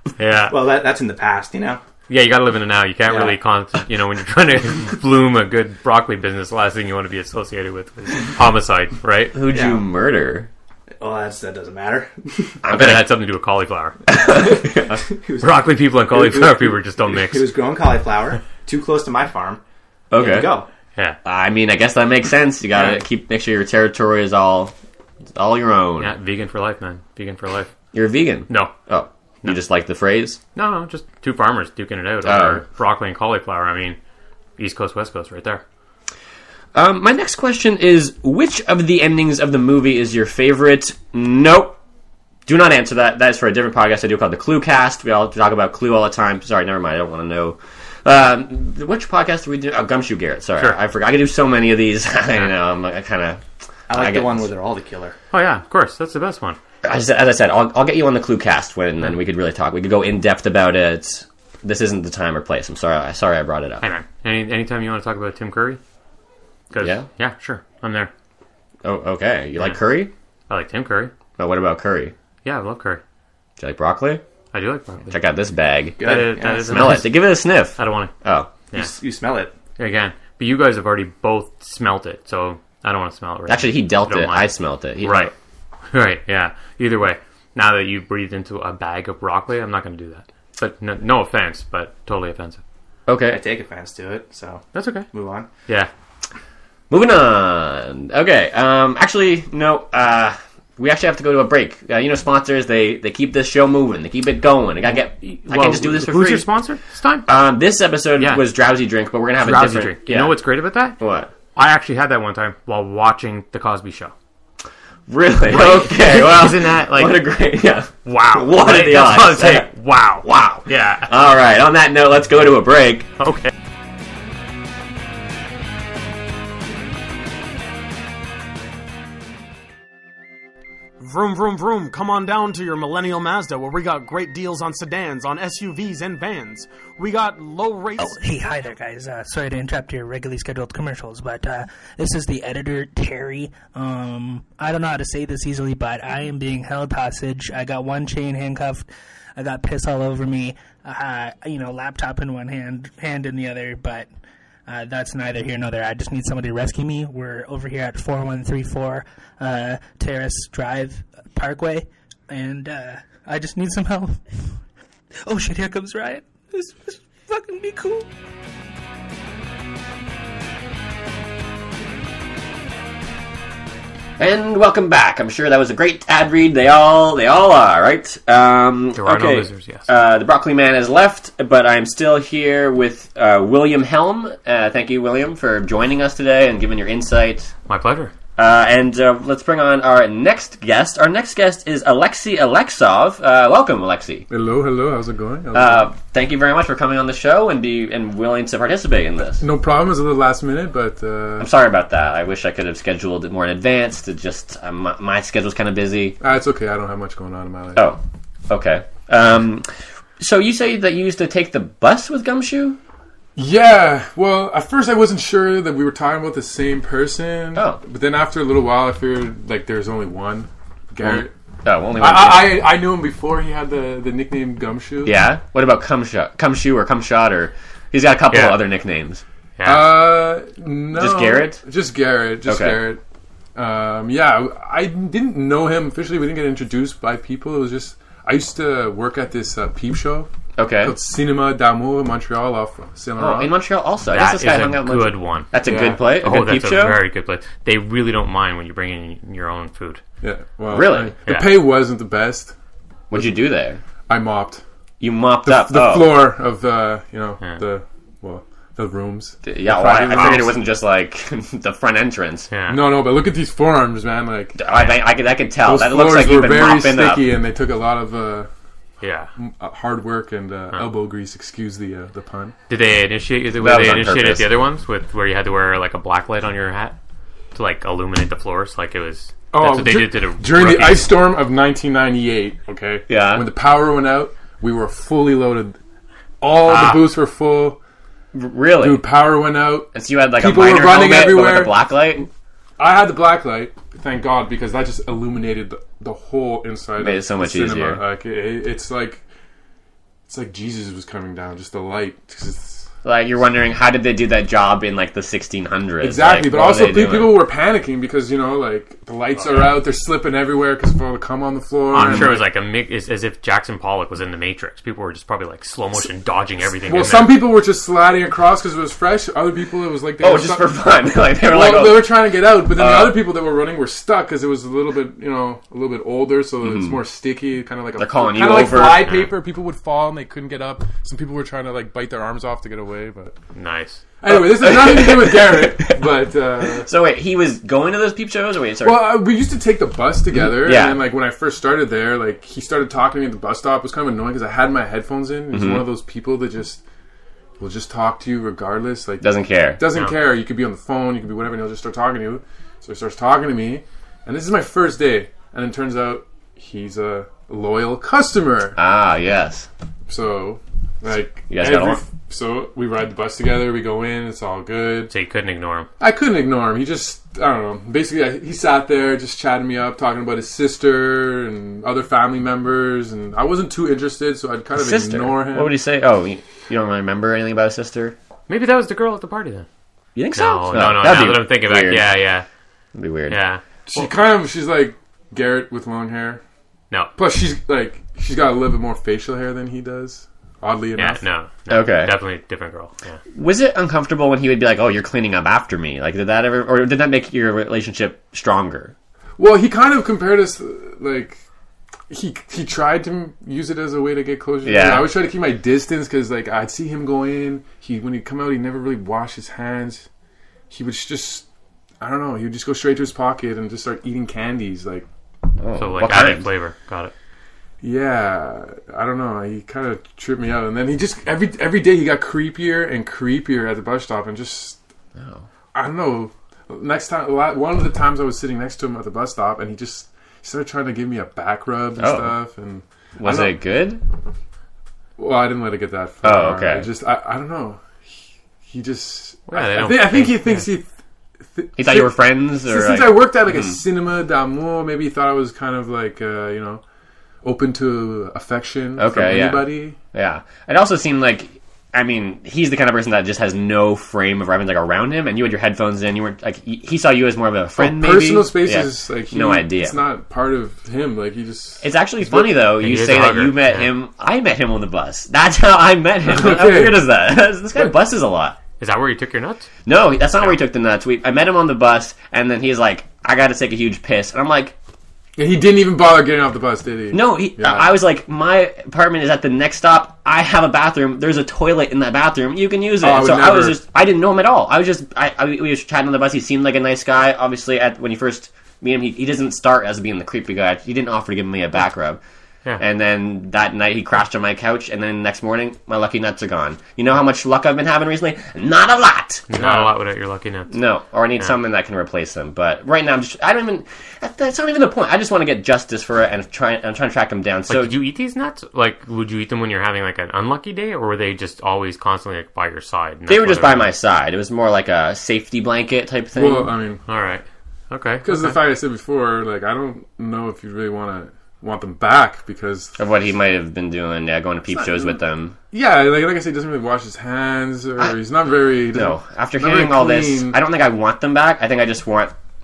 Well, that, that's in the past, you know. Yeah, you gotta live in the now. You can't Yeah. really, con- you know, when you're trying to bloom a good broccoli business, the last thing you want to be associated with is homicide, right? Who'd Yeah. you murder? Well, that's, that doesn't matter. I bet it had something to do with cauliflower. He was- Broccoli people and cauliflower people just don't mix. It was growing cauliflower too close to my farm. Okay. There you go. Yeah, I mean, I guess that makes sense. You gotta Yeah. keep make sure your territory is all it's all your own. yeah, vegan for life, man. Vegan for life. You're a vegan. No, Oh, you just like the phrase? no, no, just two farmers duking it out Oh. over broccoli and cauliflower. I mean, East Coast, West Coast, right there. Um, my next question is: Which of the endings of the movie is your favorite? Nope. Do not answer that. That is for a different podcast I do called the Clue Cast. We all talk about Clue all the time. Sorry, never mind. I don't want to know. Um, which podcast do we do? Oh, Gumshoe Garrett. Sorry, Sure. I forgot. I can do so many of these. I know. I'm like, I kind of. I like I the get- one where they're all the killer. Oh yeah, of course, that's the best one. As, as I said, I'll, I'll get you on the Clue Cast when and we could really talk. We could go in depth about it. This isn't the time or place. I'm sorry. I sorry I brought it up. Hey man, any anytime you want to talk about Tim Curry, 'Cause- Yeah? yeah, sure, I'm there. Oh, okay. You like curry? I like Tim Curry. But what about curry? Yeah, I love curry. Do you like broccoli? I do like broccoli. Check out this bag. Good. That is- Yeah, that is Smell nice- it. Give it a sniff. I don't want to. Oh, you, s- you smell it. again. But you guys have already both smelt it, so I don't want to smell it. Right actually, he dealt Don't it. mind. I smelt it. He- right, right, yeah. Either way, now that you breathed into a bag of broccoli, I'm not going to do that. But no, no offense, but totally offensive. I Okay. take offense to it, so That's okay. move on. Yeah, Moving on. Okay. Um. Actually, no. Uh. We actually have to go to a break. Uh, you know, sponsors they they keep this show moving. They keep it going. I gotta get. I Well, can just do this for Who's free. your sponsor this time? um. This episode Yeah. was drowsy drink, but we're gonna have a Rousey different. drink. You know what's great about that? What? I actually had that one time while watching The Cosby Show. Really? Okay. Well, Isn't that like what a great. Yeah. wow? what are Right? the That's odds? What I'm saying. wow. Wow. Yeah. All right. On that note, let's go to a break. Okay. Vroom, vroom, vroom. Come on down to your Millennial Mazda where we got great deals on sedans, on SUVs, and vans. We got low rates. Oh, hey, hi there, guys. Uh, sorry to interrupt your regularly scheduled commercials, but uh, this is the editor, Terry. Um, I don't know how to say this easily, but I am being held hostage. I got one chain handcuffed. I got piss all over me. Uh, you know, laptop in one hand, hand in the other, but uh, that's neither here nor there. I just need somebody to rescue me. We're over here at 4134 uh, Terrace Drive Parkway, and uh, I just need some help. Oh shit, here comes Ryan. This, this fucking be cool. And welcome back. I'm sure that was a great ad read. They all they all are, right? Um, There are no okay. losers, yes. Uh, the broccoli man has left, but I'm still here with uh, William Helm. Uh, thank you, William, for joining us today and giving your insight. My pleasure. Uh, and uh, let's bring on our next guest. Our next guest is Alexei Alexov. Uh, welcome, Alexei. Hello, hello. How's it going? How's it Uh, thank you very much for coming on the show and be and willing to participate in this. going? no problem. It's a little last minute, but uh, I'm sorry about that. I wish I could have scheduled it more in advance. To just uh, my, my schedule's kind of busy. ah, it's okay. I don't have much going on in my life. Oh, okay. Um, so you say that you used to take the bus with Gumshoe? Yeah. Well, at first I wasn't sure that we were talking about the same person. Oh. But then after a little while, I figured like there's only one Garrett. No, Oh, only one. I, I I knew him before he had the, the nickname Gumshoe. yeah. What about Cumshot, Cumshoe, or Cumshot, or he's got a couple Yeah. other nicknames. Uh, no. Just Garrett? Just Garrett. Just Okay. Garrett. Um, yeah, I didn't know him officially. We didn't get introduced by people. It was just I used to work at this uh, peep show Okay. called Cinema d'Amour in Montreal off Saint Oh, Laurent. in Montreal also. I That guess is this guy a hung out in Montreal. good one. That's a Yeah. good play. A Oh, good peep that's a show. very good place. They really don't mind when you bring in your own food. yeah, well, Really? I- the Yeah. pay wasn't the best. What'd you do there? I mopped You mopped up the oh. floor of uh, you know Yeah. the well the rooms. Yeah, The well, I, private I figured it rooms. wasn't just like the front entrance. Yeah. No, no, but look at these forearms, man. Like I, think- I, could, I could tell. those Oh, That looks floors like you've were been very mopping up. sticky, and they took a lot of uh, Yeah. uh, hard work and uh, elbow grease. Excuse the uh, the pun. Did they initiate? Is it That where was they on initiated purpose. the other ones with where you had to wear like a black light on your hat to like illuminate the floors? Like it was. that's what they dur- did to the Oh, during the rookies. ice storm of 1998. Okay, Yeah. When the power went out, we were fully loaded. All Ah. the booths were full. Really? Dude, power went out. and so you had like people a were minor running helmet, but with a everywhere. black light? I had the black light, thank God, because that just illuminated the, the whole inside. Made of it so the much cinema. easier. Like it, it's like it's like Jesus was coming down, just the light. 'Cause it's- Like, you're wondering, how did they do that job in like the 1600s? Exactly, Like, but what were also they pe- doing? people were panicking because you know, like the lights are out, they're slipping everywhere because of all the cum on the floor. I'm and, sure it was like a mix, as, as if Jackson Pollock was in the Matrix. People were just probably like slow motion dodging everything. Well, in some there. people were just sliding across because it was fresh. Other people, it was like they Oh, were just for stuck- fun. like, they were Well, like, they oh, were trying to get out, but then the Uh, other people that were running were stuck because it was a little bit, you know, a little bit older, so it's more sticky, kind of like a Mm-hmm. They're calling kinda you like over. fly paper. People would fall and they couldn't get up. Some people were trying to like bite their arms off to get away, but nice. anyway, this has nothing to do with Garrett. But uh, So wait, he was going to those peep shows? Or wait, sorry. well, uh, we used to take the bus together, Mm-hmm. Yeah. and then, like when I first started there, like he started talking to me at the bus stop. It was kind of annoying because I had my headphones in. Mm-hmm. He's one of those people that just will just talk to you regardless. Like Doesn't care. doesn't No. care. You could be on the phone, you could be whatever, and he'll just start talking to you. So he starts talking to me, and this is my first day. And it turns out he's a loyal customer. ah, yes. So, like, You guys got along? so we ride the bus together. We go in. It's all good. So you couldn't ignore him. I couldn't ignore him. He just, I don't know. Basically, I, he sat there just chatting me up, talking about his sister and other family members, and I wasn't too interested, so I'd kind of Sister. ignore him. What would he say? Oh, you, you don't remember anything about his sister? Maybe that was the girl at the party then. You think so? Oh, No, no, no. that'd Now be that I'm thinking weird. back, yeah, yeah, That'd be weird. yeah. she kind of, she's like Garrett with long hair. No, Plus, she's like she's got a little bit more facial hair than he does. Oddly yeah, enough, no, no. Okay. definitely a different girl. Yeah. Was it uncomfortable when he would be like, "Oh, you're cleaning up after me"? Like, did that ever, or did that make your relationship stronger? Well, he kind of compared us uh, like he he tried to m- use it as a way to get closer. to Yeah. me. I always try to keep my distance because like I'd see him go in. He when he'd come out, he never really washed his hands. He would just I don't know. He would just go straight to his pocket and just start eating candies. Like Oh, So what like added kind? flavor. Got it. yeah, I don't know. He kind of tripped me out, and then he just every every day he got creepier and creepier at the bus stop, and just Oh. I don't know. Next time, la- one of the times I was sitting next to him at the bus stop, and he just started trying to give me a back rub and Oh. stuff. And Was I don't- it good? well, I didn't let it get that far. Oh, okay. I just I, I don't know. He, he just Yeah, they I, I, don't- think, I think he thinks he. Th- He thought you were friends, or Since, like, since I worked at like a Hmm. cinema d'amour, maybe he thought I was kind of like uh, you know open to affection from Okay, yeah. anybody. yeah. It also seemed like, I mean, he's the kind of person that just has no frame of reference like around him, and you had your headphones in. You weren't like he, he saw you as more of a friend. maybe? Personal space Yeah. is like he, no idea. It's not part of him. Like he just It's actually funny though. You he is say a that hugger, you met yeah. him. I met him on the bus. That's how I met him. How Okay. weird is that? this guy buses a lot. Is that where you took your nuts? No, that's not where he took the nuts. We, I met him on the bus, and then he's like, "I got to take a huge piss," and I'm like, and he didn't even bother getting off the bus, did he? "No." He, Yeah. I was like, "My apartment is at the next stop. I have a bathroom. There's a toilet in that bathroom. You can use it. Oh, I would so I was never- just, I didn't know him at all. I was just, I, I we were chatting on the bus. He seemed like a nice guy. Obviously, at when you first meet him, he, he doesn't start as being the creepy guy. He didn't offer to give me a back rub. And then that night he crashed on my couch, and then next morning my lucky nuts are gone. You know how much luck I've been having recently? Not a lot. Not a lot without your lucky nuts. No, or I need someone that can replace them. But right now, I'm just, I don't even. that- That's not even the point. I just want to get justice for it, and try. I'm trying to track him down. Like, So did you eat these nuts? Like, would you eat them when you're having like an unlucky day, or were they just always constantly like by your side? and they that's were just why by my side. It was more like a safety blanket type thing. Well, uh, I mean, they- All right. Okay. because the fact I said before, like I don't know if you really want to want them back because of what he might have been doing, yeah, going to peep shows with them. yeah, like, like I said, he doesn't really wash his hands or he's not very he doesn't- No, after not hearing very all this, clean. I don't think I want them back. I think I just want.